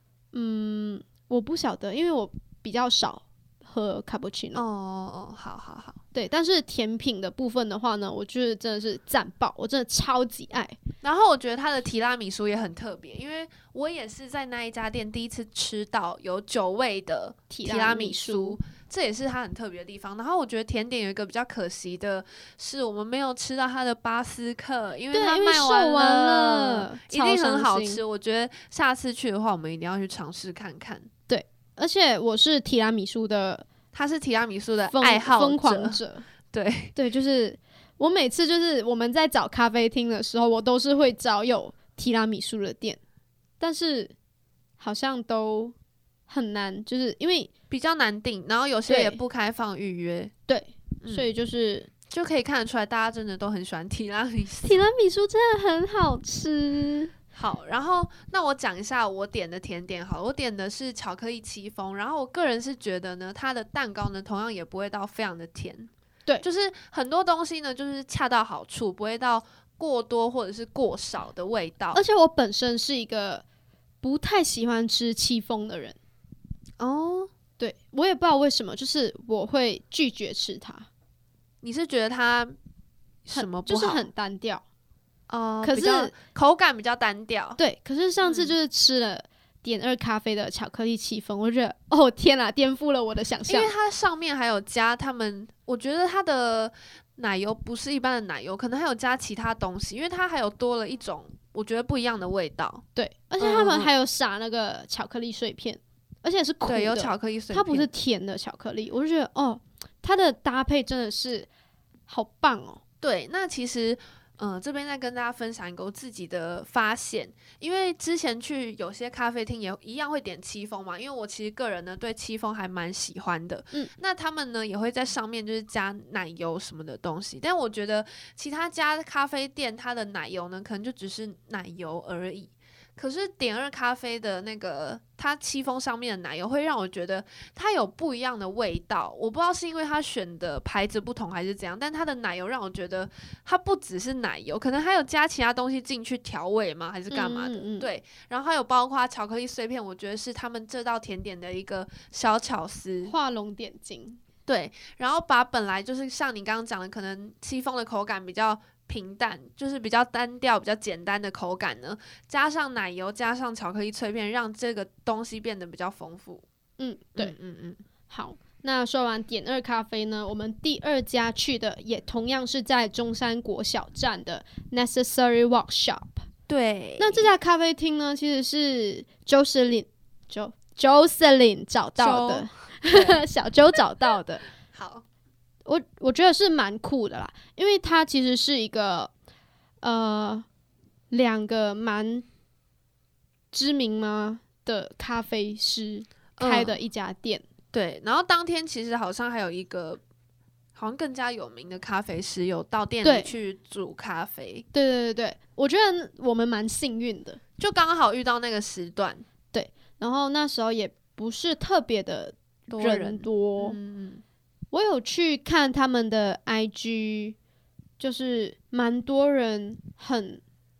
嗯，我不晓得，因为我比较少喝卡布奇哦诺。哦，好好好。对，但是甜品的部分的话呢，我就是真的是赞爆，我真的超级爱。然后我觉得它的提拉米苏也很特别，因为我也是在那一家店第一次吃到有酒味的提提拉拉米米苏苏，这也是它很特别的地方。然后我觉得甜点有一个比较可惜的是，我们没有吃到它的巴斯克，因为对，它因为卖售完了，一超定很伤好心吃。我觉得下次去的话，我们一定要去尝试看看。而且我是提拉米苏的他是提拉米苏的疯爱好疯狂者，者，对， 对，就是我每次就是我们在找咖啡厅的时候，我都是会找有提拉米苏的店，但是好像都很难，就是因为比较难订，然后有些对也不开放预约，对，嗯所以就是、就可以看得出来，大家真的都很喜欢提拉米苏。 提拉米苏真的很好吃，好，然后那我讲一下我点的甜点好了，我点的是巧克力戚风，然后我个人是觉得呢，它的蛋糕呢同样也不会到非常的甜，对就是很多东西呢就是恰到好处，不会到过多或者是过少的味道。而且我本身是一个不太喜欢吃戚风的人，哦，对我也不知道为什么，就是我会拒绝吃它，你是觉得它什么不就好？是很单调。哦可比较是口感比较单调。对，可是上次嗯就是吃了点二咖啡的巧克力戚风，我觉得哦天啦，颠覆了我的想因象为。它上面还有加他们，我觉得它的奶油不是一般的奶油，可能还有加其他东西，因为它还有多了一种我觉得不一样的味道。对，而且他嗯们嗯还有撒那个巧克力碎片，而且是苦的，对，有巧克力碎片，它不是甜的巧克力，我就觉得哦，它的搭配真的是好棒哦。对，那其实。嗯，这边再跟大家分享一个我自己的发现，因为之前去有些咖啡厅也一样会点戚风嘛，因为我其实个人呢对戚风还蛮喜欢的，嗯，那他们呢也会在上面就是加奶油什么的东西，但我觉得其他家咖啡店它的奶油呢可能就只是奶油而已，可是点二咖啡的那个它戚风上面的奶油会让我觉得它有不一样的味道，我不知道是因为它选的牌子不同还是怎样，但它的奶油让我觉得它不只是奶油，可能还有加其他东西进去调味吗？还是干嘛的？嗯嗯嗯对，然后还有包括巧克力碎片，我觉得是他们这道甜点的一个小巧思。画龙点睛，对，然后把本来就是像你刚刚讲的，可能戚风的口感比较平淡，就是比较单调、比较简单的口感呢，加上奶油，加上巧克力脆片，让这个东西变得比较丰富。嗯，对，嗯，嗯嗯好。那说完点二咖啡呢，我们第二家去的也同样是在中山国小站的 Necessary Workshop。对。那这家咖啡厅呢，其实是 Jocelyn 周 Jocelyn 找到的， 小周找到的。好，我我觉得是蛮酷的啦，因为它其实是一个呃两个蛮知名吗的咖啡师开的一家店。对，然后当天其实好像还有一个，好像更加有名的咖啡师有到店对里去煮咖啡，对对对对，我觉得我们蛮幸运的。就刚好遇到那个时段，然后那时候也不是特别的多人多，嗯，嗯我有去看他们的 IG，就是蛮多人很